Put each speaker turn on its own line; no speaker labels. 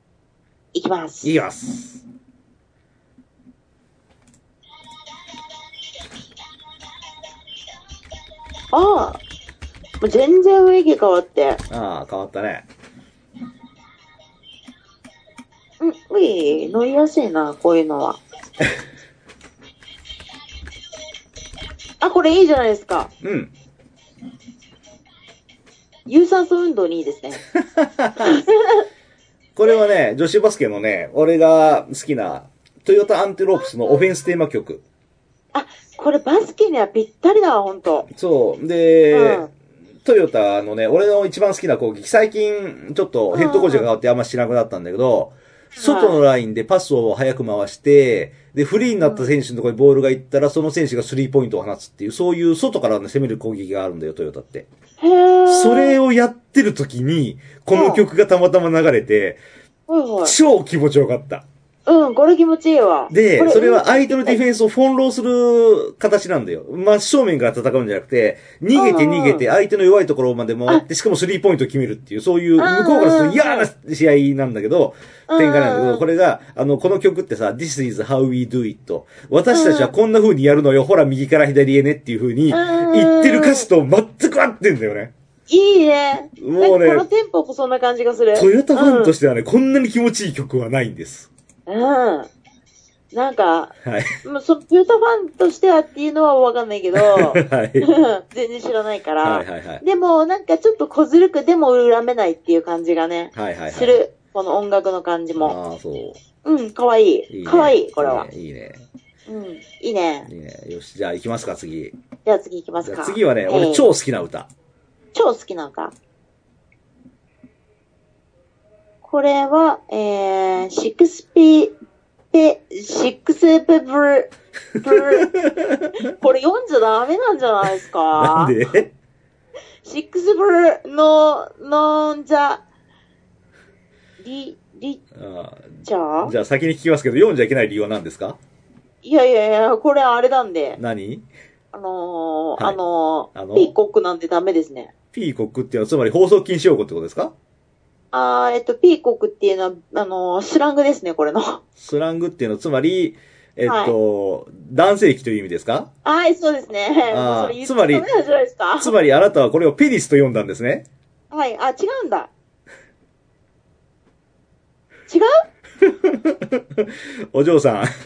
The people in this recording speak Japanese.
いきます。
いきます。
ああ。もう全然雰囲気変わって。
ああ、変わったね。
うん、うい、乗りやすいな、こうい うのは。あ、これいいじゃないですか。
うん。
有酸素運動にいいですね。
これはね、女子バスケのね、俺が好きな、トヨタアンテロープスのオフェンステーマ曲。
あ、これバスケにはぴったりだわ、ほんと。
そう。で、
うん
トヨタのね、俺の一番好きな攻撃、最近、ちょっとヘッドコーチが変わってあんましなくなったんだけど、外のラインでパスを早く回して、で、フリーになった選手のところにボールが行ったら、その選手がスリーポイントを放つっていう、そういう外からね、攻める攻撃があるんだよ、トヨタって。
へー。
それ
を。
をやってる時に、この曲がたまたま流れて、
はいはい。
超気持ちよかった。
うん、これ気持ちいいわ。こ
で、それは相手のディ
ン
フェンスを翻弄する形なんだよ。真正面から戦うんじゃなくて、逃げて
うんうん
逃げて相手の弱いところまで回って、しかもスリーポイントを決めるっていう、そういう、
ん
向こうからすると嫌
うん
な試合なんだけど、
うん
展開なんだけど、これが、あの、この曲ってさ、This is how we do it. 私たちはこんな風にやるのよ。ほら、右から左へねっていう風に、
うん
言ってる歌詞と全く合ってんだよね。
いいね。
もうね
なんかこのテンポもそんな感じがする。
トヨタファンと
し
してはね、こんなに気持ちいい曲はないんです。
て。うん。なんか、
はい。
もうそトヨタファンとしてはっていうのはわかんないけど、
はい。
全然知らないから。
はいはいはい。
でも、なんかちょっと小ずるくでも恨めないっていう感じがね、
はいはいはい。
する。この音楽の感じも。
ああ、そう。
うん、かわい
いい
い。
ね
かわいい、これは。
いいね。
うん、い
い
いね。
いね。いいねよし、じゃあ行きますか、次。
じゃあ次行きます
じゃ
か。
あ次はね、
えー
俺超好きな歌。
超好きなんだ。これは、えー、シックスピペ、シックスペブル、ブ ル、これ読んじゃダメなんじゃないですか
なん で
シックスブルの、のんじゃ、り、り
あ
ちゃ
ーじゃあ先に聞きますけど、読んじゃいけない理由は何ですか
いやいやいや、これあれなんで、
何
あのー
はい
あのー
あの
ピーコックなんてダメですね。
ピーコックっていうのは、つまり放送禁止用語ってことですか
あー、えっと、ピーコックっていうのは、あのースラングですね、これの。
スラングっていうのは、つまり、えっと、男性器という意味ですか
はい、そうですね。
あー
もうそれ言っちゃダメなんじゃないですか
つまりあなたはこれをペニスと読んだんですね。
はい、あ、違うんだ。違う
お嬢 さん。
今日